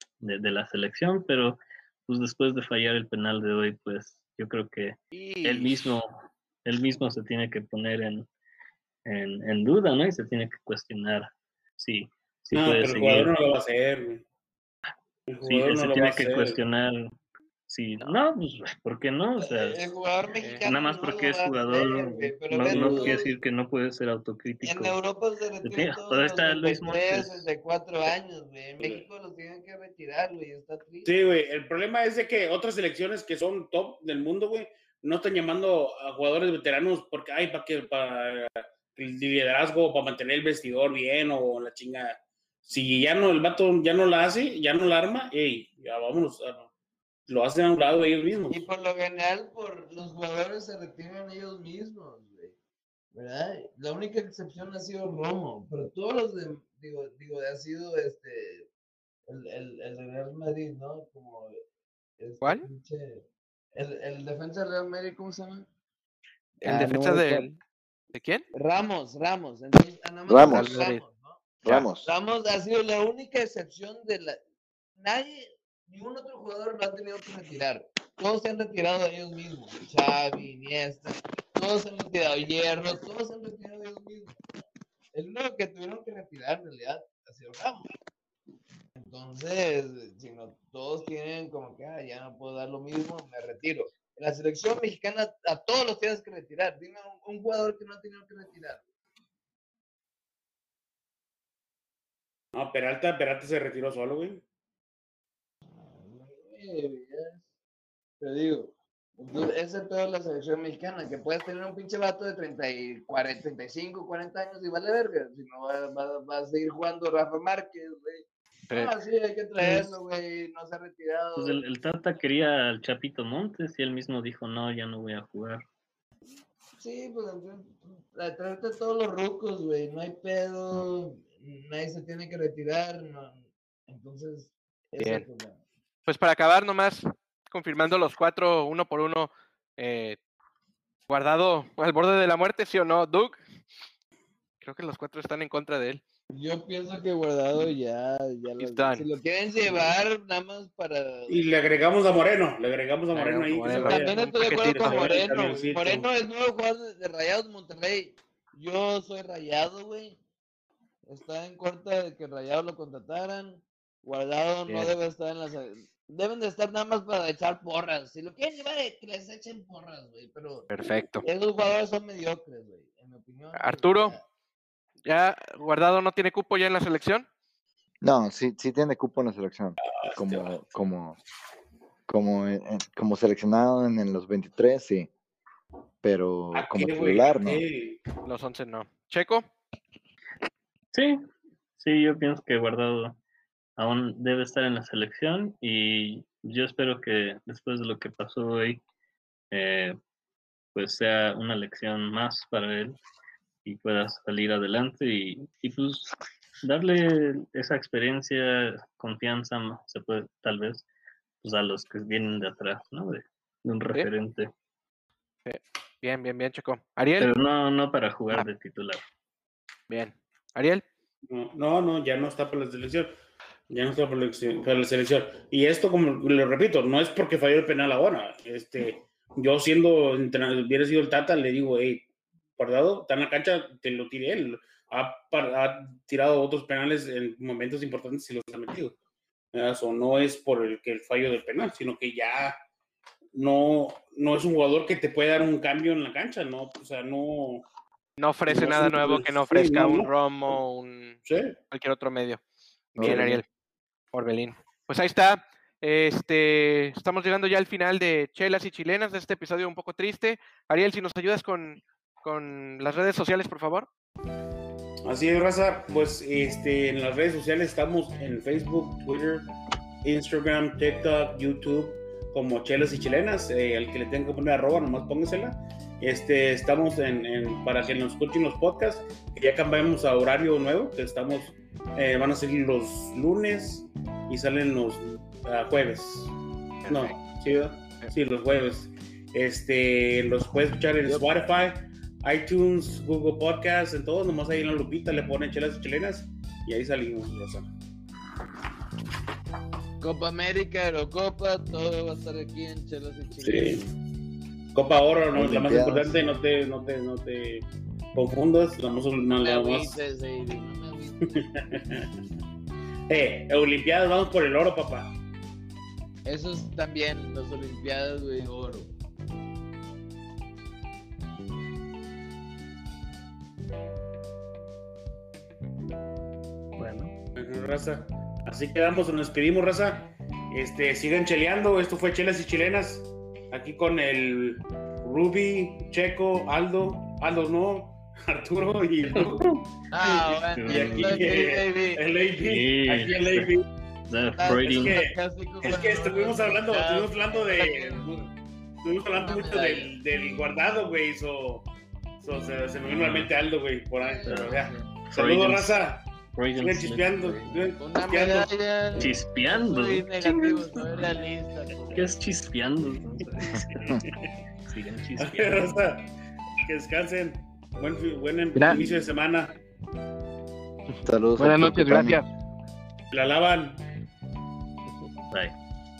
de, de la selección, pero pues después de fallar el penal de hoy, pues yo creo que él mismo, él mismo se tiene que poner en, en, en duda, ¿no? Y se tiene que cuestionar si, si no, puede pero el seguir. jugador no lo va a hacer, güey. El Sí, no se lo va tiene que hacer. cuestionar. Sí, no, pues, ¿por qué no? O sea, el jugador mexicano nada más no porque lo es jugador, hacer, no, no quiere decir que no puede ser En autocrítico. Europa se tiene- retiran todos está Luis 33, Montes. 64 años, güey. En México los tienen que retirar, güey. Está triste. Sí, güey. El problema es de que otras selecciones que son top del mundo, güey, no están llamando a jugadores veteranos porque, ay, para que para el liderazgo, para mantener el vestidor bien o la chinga. Si ya no, el vato ya no la hace, ya no la arma, ey, ya vámonos. a- lo hacen a un lado ellos mismos. Y por lo general, por los jugadores se retiran ellos mismos, güey. ¿Verdad? La única excepción ha sido Romo, pero todos los de, digo, digo, ha sido este, el, el, el Real Madrid, ¿no? Como este ¿Cuál? pinche- el, el defensa del Real Madrid, ¿cómo se llama? ¿En Ah, no defensa me de, acuerdo. De quién? Ramos, Ramos. Entonces, nada más Ramos. Ramos, ¿no? Ramos. Ramos ha sido la única excepción de la. Nadie, ningún otro jugador lo ha tenido que retirar. Todos se han retirado ellos mismos. Xavi, Iniesta, todos se han retirado. Hierro, todos se han retirado ellos mismos. El único que tuvieron que retirar en realidad ha sido Ramos. Entonces, si no, todos tienen como que ah, ya no puedo dar lo mismo, me retiro. En la selección mexicana a todos los tienes que retirar. Dime un, un jugador que no ha tenido que retirar. No, Peralta, Peralta se retiró solo, güey. Te digo, ese es peor de la selección mexicana, que puedes tener un pinche vato de 30 y 40, 35, 40 años y vale verga. Si no, va, va- va a seguir jugando Rafa Márquez, güey. Ah, sí, hay que traerlo, güey. No se ha retirado. Pues el, el Tata quería al Chapito Montes y él mismo dijo, no, ya no voy a jugar. Sí, pues entonces, tra- tráete a todos los rucos, güey. No hay pedo. Nadie se tiene que retirar. No, Entonces, Bien. el problema. Pues para acabar nomás, confirmando los cuatro uno por uno, eh, guardado al borde de la muerte, ¿sí o no, Doug? Creo que los cuatro están en contra de él. Yo pienso que Guardado ya, ya lo, si lo quieren llevar nada más para... Y le agregamos a Moreno, le agregamos a Moreno ahí. vaya. También estoy de acuerdo con Moreno. Moreno es nuevo jugador de, Rayados Monterrey. Yo soy Rayado, güey. Está en contra de que Rayados lo contrataran. Guardado no debe estar en las... Deben de estar nada más para echar porras. Si lo quieren llevar, eh, que les echen porras, güey. Pero Perfecto. esos jugadores son mediocres, güey. En mi opinión. Arturo. ¿Ya guardado no tiene cupo ya en la selección? No, sí, sí tiene cupo en la selección. Como, como, como, en- como seleccionado en, en los 23, sí. Pero ¿A como titular, no. Eh, Los 11 no. Checo, Sí, sí, yo pienso que Guardado aún debe estar en la selección y yo espero que después de lo que pasó hoy, eh, pues sea una lección más para él y pueda salir adelante y, y pues darle esa experiencia, confianza, se puede tal vez, pues a los que vienen de atrás, ¿no? De, de un referente, bien, bien, bien, Checo. Ariel, pero no, no para jugar Ah. de titular. bien. Ariel, No, no, no, ya no está por la selección. Ya no está por la, por la selección. Y esto, como lo repito, no es porque falló el penal ahora. Este, yo siendo, entrenador, hubiera sido el Tata, le digo, hey, guardado, está en la cancha, te lo tiré él. Ha, ha tirado otros penales en momentos importantes y los ha metido. Eso no es por el que el fallo del penal, sino que ya no, no es un jugador que te puede dar un cambio en la cancha, ¿no? O sea, no. no ofrece No, nada sí, nuevo que no sí, ofrezca no, un. Romo, un Sí. cualquier otro medio. Bien. Ariel. Orbelín. Pues ahí está. Este, estamos llegando ya al final de Chelas y Chilenas de este episodio un poco triste. Ariel, si nos ayudas con, con las redes sociales, por favor. Así es, raza. Pues este, en las redes sociales estamos en Facebook, Twitter, Instagram, TikTok, YouTube, como Chelas y Chilenas. Eh, al que le tenga que poner arroba, nomás póngasela. Este, estamos en, en- para que nos escuchen los podcasts, que ya cambiamos a horario nuevo, que estamos, eh, van a salir los lunes y salen los ah, jueves. No, sí, sí, los jueves. Este, los puedes escuchar en Spotify, iTunes, Google Podcasts, en todos, nomás ahí en la lupita le ponen chelas y chilenas y ahí salimos, Rosa. Copa América, Eurocopa, todo va a estar aquí en Chelas y Chilenas. Sí. Copa Oro, ¿no? la más importante, no te, no te, no te confundas, la más, no, la más-. Eh, Olimpiadas, vamos por el oro, papá. Esos también, las Olimpiadas, güey, oro. Raza. Así quedamos, nos despedimos, raza. Este, sigan cheleando. Esto fue Chelas y Chilenas. Aquí con el Ruby, Checo, Aldo, Aldo no, Arturo y Lu. Ah, bueno, Y aquí, eh, el. Sí, Aquí el the Ah, Freudian- que- Es que estuvimos hablando, estuvimos hablando de. Estuvimos hablando mucho del, del guardado, güey. So, so, se, se me vino a la mente Aldo, güey, por ahí. pero ya. Saludos, Freudian- raza. Chispeando. Una chispeando. medalla. Muy. ¿Qué es chispeando? Sigan chispeando. Que descansen. Buen, buen em- inicio de semana. Saludos. Buenas noches, gracias. La lavan. Bye.